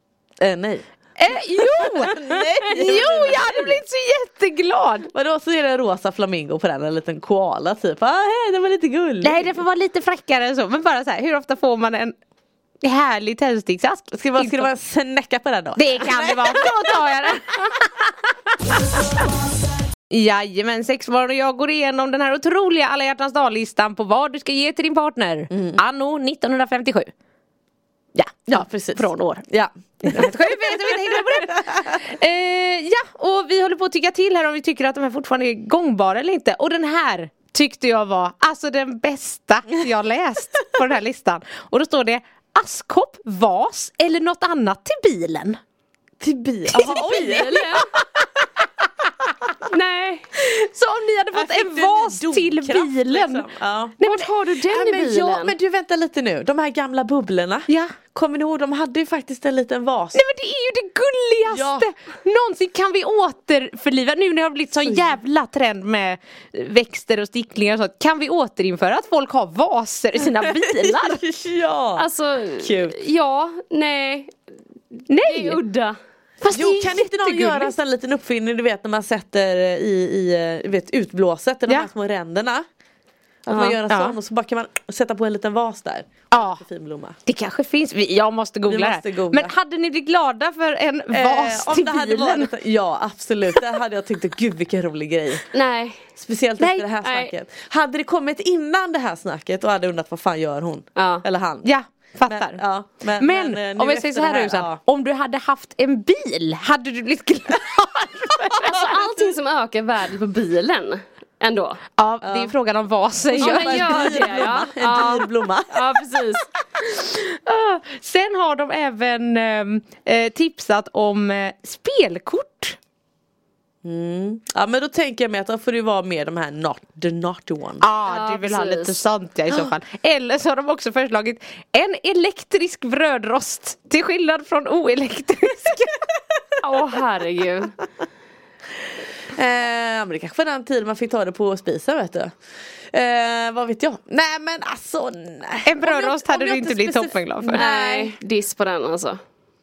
Eh, nej. Eh, jo! jo, jag hade blivit så jätteglad! Vadå så är det en rosa flamingo på den, en liten koala typ. Ah, hej den var lite gullig. Nej, det får vara lite fräckare än så. Men bara så här, hur ofta får man en härlig tändsticksask? Ska det vara, ska det vara en snäcka på den då? Det kan det vara, då tar jag den! Jajamän, sexvaror och jag går igenom den här otroliga alla hjärtans dag-listan på vad du ska ge till din partner anno 1957. Ja, Ja precis. från år. Ja. Eh, ja, och vi håller på att tycka till här om vi tycker att de här fortfarande är gångbara eller inte. Och den här tyckte jag var alltså den bästa jag läst på den här listan. Och då står det askkopp, vas eller något annat till bilen. Till bil. Jaha, oj, eller? Nej, Så om ni hade Jag fått fick en lite vas till domkraft, bilen. liksom. Ja. Nej, vart har du den Ja, i men, bilen? ja, men du vänta lite nu, de här gamla bubblorna. Ja. Kommer ni ihåg, de hade ju faktiskt en liten vas. Nej men det är ju det gulligaste! Någonsin kan vi återförliva, nu när det har blivit sån jävla trend med växter och sticklingar och sånt, kan vi återinföra att folk har vaser i sina bilar? ja! Alltså, Cute. ja, nej, det Nej! är udda. Fast Jo det är kan inte någon göra en jättegulligt. sån liten uppfinning du vet när man sätter eh, i, i eh, du vet, utblåset, i de Ja. här små ränderna. Att Ja, man gör en ja. sån och så bara kan man sätta på en liten vas där. Ja, Fin blomma. det kanske finns, Vi- jag måste googla, det måste här. googla. Men hade ni blivit glada för en vas Eh, om till det hade bilen? varit, ja absolut, det hade jag tyckt gud vilken rolig grej. Nej, Speciellt Nej, efter det här nej. snacket. Hade det kommit innan det här snacket och hade undrat vad fan gör hon? Ja. Eller han. Ja, fattar. Men, ja, men- men men, eh, om nu jag säger efter så här, det här, Rosan, ja. om du hade haft en bil, hade du blivit glad? alltså allting som ökar värdet på bilen ändå. ja, det är frågan om vasen Ja, gör. men gör det, ja. En Ja. dyr blomma. Ja, precis. Ah, Sen har de även ehm, eh, tipsat om eh, spelkort. Mm. Ja men då tänker jag mig att då får det ju vara med de här not, the naughty one. Ah, Ja, ja, du vill ha precis. lite sånt ja, i Ah. så fall. Eller så har de också föreslagit en elektrisk brödrost till skillnad från oelektrisk. Åh herregud. Eh, men det kanske var den tiden man fick ta det på spisen vet du. Eh, vad vet jag? Nej men alltså nej. En brödrost Om jag- hade om du jag inte blivit specif- toppenglad för. Nej, diss på den alltså.